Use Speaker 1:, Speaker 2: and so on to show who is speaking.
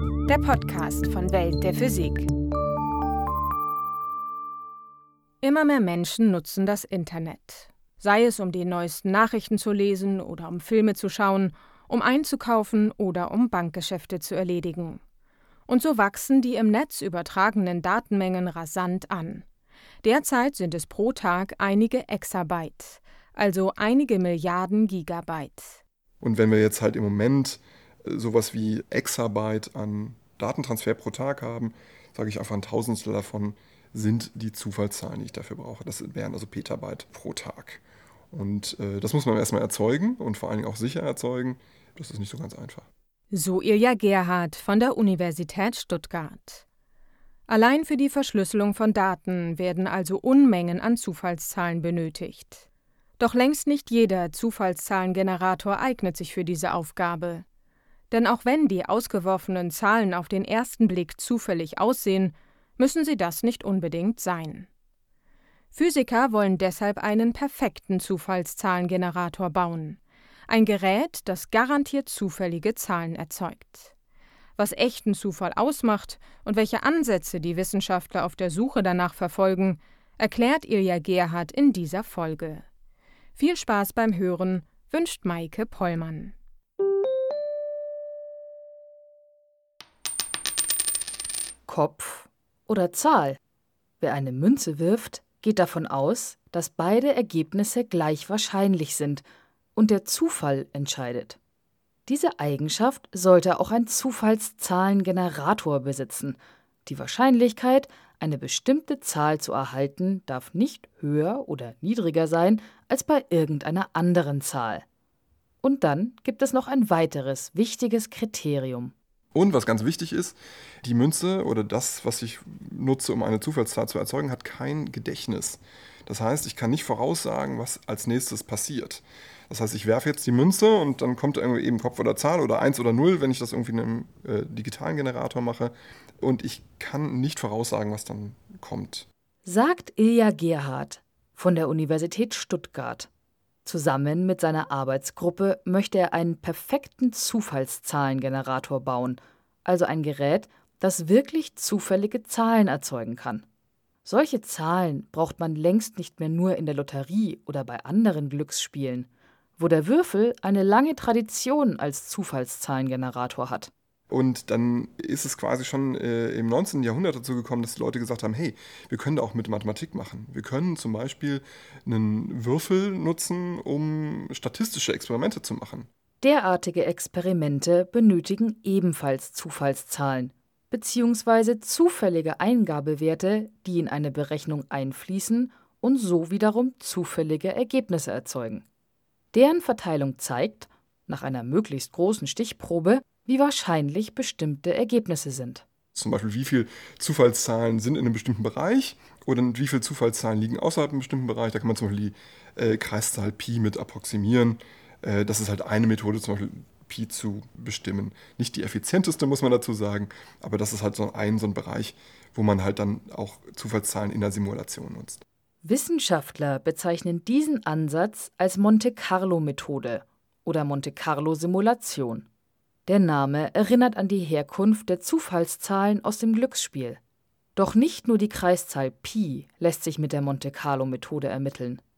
Speaker 1: Der Podcast von Welt der Physik. Immer mehr Menschen nutzen das Internet. Sei es, um die neuesten Nachrichten zu lesen oder um Filme zu schauen, um einzukaufen oder um Bankgeschäfte zu erledigen. Und so wachsen die im Netz übertragenen Datenmengen rasant an. Derzeit sind es pro Tag einige Exabyte, also einige Milliarden Gigabyte.
Speaker 2: Und wenn wir jetzt halt im Moment sowas wie Exabyte an Datentransfer pro Tag haben, sage ich einfach ein Tausendstel davon sind die Zufallszahlen, die ich dafür brauche. Das wären also Petabyte pro Tag. Und äh, das muss man erstmal erzeugen und vor allen Dingen auch sicher erzeugen. Das ist nicht so ganz einfach.
Speaker 1: So Ilja Gerhard von der Universität Stuttgart. Allein für die Verschlüsselung von Daten werden also Unmengen an Zufallszahlen benötigt. Doch längst nicht jeder Zufallszahlengenerator eignet sich für diese Aufgabe. Denn auch wenn die ausgeworfenen Zahlen auf den ersten Blick zufällig aussehen, müssen sie das nicht unbedingt sein. Physiker wollen deshalb einen perfekten Zufallszahlengenerator bauen. Ein Gerät, das garantiert zufällige Zahlen erzeugt. Was echten Zufall ausmacht und welche Ansätze die Wissenschaftler auf der Suche danach verfolgen, erklärt Ilja Gerhard in dieser Folge. Viel Spaß beim Hören wünscht Maike Pollmann.
Speaker 3: Kopf oder Zahl? Wer eine Münze wirft, geht davon aus, dass beide Ergebnisse gleich wahrscheinlich sind und der Zufall entscheidet. Diese Eigenschaft sollte auch ein Zufallszahlengenerator besitzen. Die Wahrscheinlichkeit, eine bestimmte Zahl zu erhalten, darf nicht höher oder niedriger sein als bei irgendeiner anderen Zahl. Und dann gibt es noch ein weiteres wichtiges Kriterium.
Speaker 2: Und was ganz wichtig ist, die Münze oder das, was ich nutze, um eine Zufallszahl zu erzeugen, hat kein Gedächtnis. Das heißt, ich kann nicht voraussagen, was als nächstes passiert. Das heißt, ich werfe jetzt die Münze und dann kommt irgendwie eben Kopf oder Zahl oder 1 oder 0, wenn ich das irgendwie in einem äh, digitalen Generator mache. Und ich kann nicht voraussagen, was dann kommt.
Speaker 3: Sagt Ilja Gerhard von der Universität Stuttgart. Zusammen mit seiner Arbeitsgruppe möchte er einen perfekten Zufallszahlengenerator bauen, also ein Gerät, das wirklich zufällige Zahlen erzeugen kann. Solche Zahlen braucht man längst nicht mehr nur in der Lotterie oder bei anderen Glücksspielen wo der Würfel eine lange Tradition als Zufallszahlengenerator hat.
Speaker 2: Und dann ist es quasi schon äh, im 19. Jahrhundert dazu gekommen, dass die Leute gesagt haben, hey, wir können da auch mit Mathematik machen. Wir können zum Beispiel einen Würfel nutzen, um statistische Experimente zu machen.
Speaker 3: Derartige Experimente benötigen ebenfalls Zufallszahlen bzw. zufällige Eingabewerte, die in eine Berechnung einfließen und so wiederum zufällige Ergebnisse erzeugen. Deren Verteilung zeigt, nach einer möglichst großen Stichprobe, wie wahrscheinlich bestimmte Ergebnisse sind.
Speaker 2: Zum Beispiel, wie viele Zufallszahlen sind in einem bestimmten Bereich oder wie viele Zufallszahlen liegen außerhalb einem bestimmten Bereich. Da kann man zum Beispiel die äh, Kreiszahl Pi mit approximieren. Äh, das ist halt eine Methode, zum Beispiel Pi zu bestimmen. Nicht die effizienteste, muss man dazu sagen, aber das ist halt so ein, so ein Bereich, wo man halt dann auch Zufallszahlen in der Simulation nutzt.
Speaker 3: Wissenschaftler bezeichnen diesen Ansatz als Monte-Carlo-Methode oder Monte-Carlo-Simulation. Der Name erinnert an die Herkunft der Zufallszahlen aus dem Glücksspiel. Doch nicht nur die Kreiszahl Pi lässt sich mit der Monte-Carlo-Methode ermitteln.